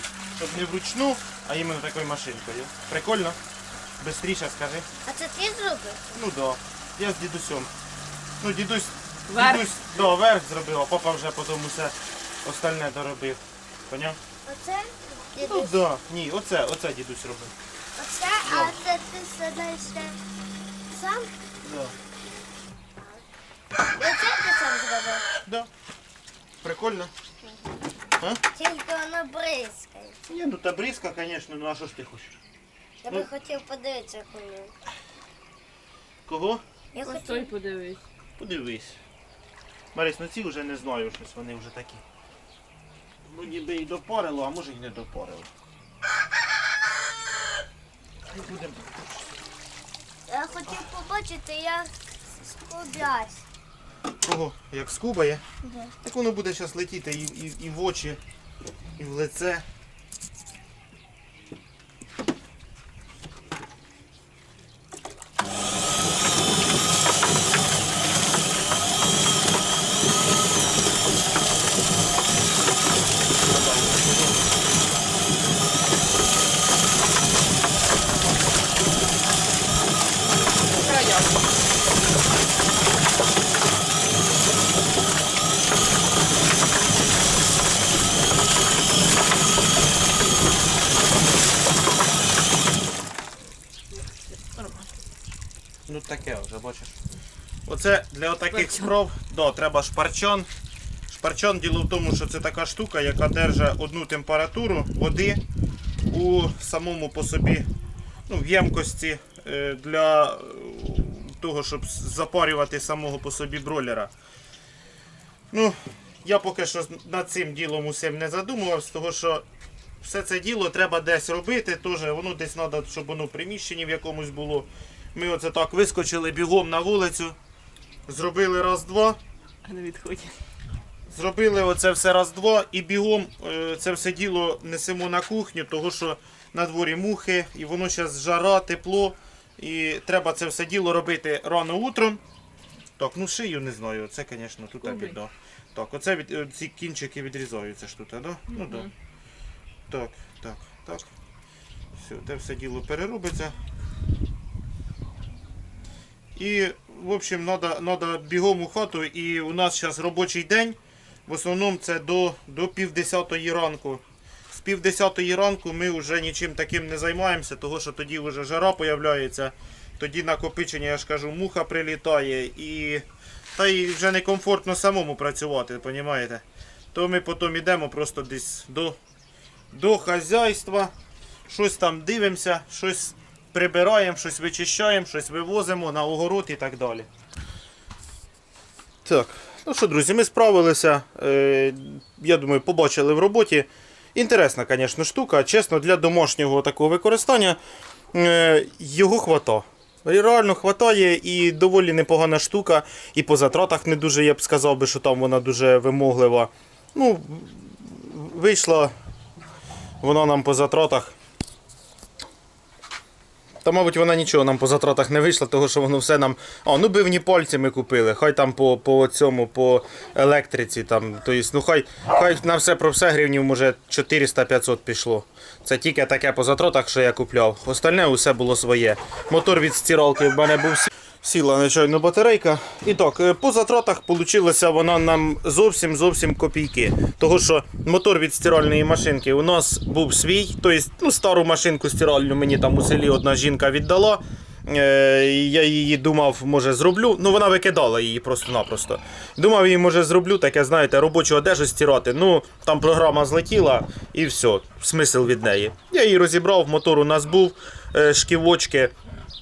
Щоб не вручну, а іменно такою машинкою. Прикольно? Бистріше скажи. А це ти зробив? Ну да. Я з дідусем. Ну, дідусь, Верх. дідусь да, верх зробив, а папа вже потім усе остальне доробив. Поняв? Оце? Ну Дідусь? да. Ні, оце, оце дідусь робив. Оце, а це ти сидаєш сам? Да. І оце ти сам зробив? Да. Прикольно. Тільки воно бризкає. Ні, ну та бризка, звісно, ну а що ж ти хочеш? Я би хотів подивитися, воно. Кого? Я Ось той хотів. подивись. Подивись. Борис, ну ці вже не знаю щось, вони вже такі. Ну ніби і допорило, а може й не допорило. І будемо. Я хотів побачити, як скублясь. Кого? Як скубає? Так воно буде зараз летіти і, і, і в очі, і в лице. По краях. Ну таке вже, бачиш. Оце для таких Шпарчон. спроб да, треба шпарчон. Шпарчон діло в тому, що це така штука, яка держить одну температуру води у самому по собі ну, в ємкості е, для того, щоб запарювати самого по собі бройлера. Ну, я поки що над цим ділом усім не задумувався, того що все це діло треба десь робити, теж воно десь треба, щоб воно в приміщенні в якомусь було. Ми оце так вискочили бігом на вулицю, зробили раз-два, А не зробили оце все раз-два і бігом е, це все діло несемо на кухню, того що на дворі мухи, і воно зараз жара, тепло. І треба це все діло робити рано утром. Так, ну шию не знаю, це, звісно, тут Кубик. біда. Так, оце від, е, ці кінчики відрізаються ж тут, да? Ну так. Так, так, так. Все, те все діло переробиться. І, в общем, треба надо бігом у хату. І у нас зараз робочий день. В основному це до, до півдесятої ранку. З півдесятої ранку ми вже нічим таким не займаємося, тому що тоді вже жара появляється, тоді накопичення, я ж кажу, муха прилітає і. Та й вже некомфортно самому працювати, розумієте? То ми потім йдемо просто десь до, до хазяйства, щось там дивимося, щось прибираємо, щось вичищаємо, щось вивозимо на огород і так далі. Так, ну що, друзі, ми справилися. Е, я думаю, побачили в роботі. Інтересна, звісно, штука. Чесно, для домашнього такого використання е, його хвата. Реально хватає і доволі непогана штука. І по затратах не дуже, я б сказав би, що там вона дуже вимоглива. Ну, вийшла вона нам по затратах. Та, мабуть, вона нічого нам по затратах не вийшла, тому що воно все нам. А, ну бивні пальці ми купили. Хай там по, по цьому, по електриці. Там, тобто, ну хай, хай на все про все гривнів, може 400-500 пішло. Це тільки таке по затратах, що я купляв. Остальне усе було своє. Мотор від стиралки в мене був сіла нечайно батарейка. І так, е, по затратах вийшла вона нам зовсім зовсім копійки. Того, що мотор від стиральної машинки у нас був свій, тобто ну, стару машинку стиральну мені там у селі одна жінка віддала. Е, Я її думав, може зроблю. Ну вона викидала її просто-напросто. Думав, її може зроблю, таке, знаєте, робочу одежу стирати. Ну там програма злетіла і все, смисл від неї. Я її розібрав, мотор у нас був, е, шківочки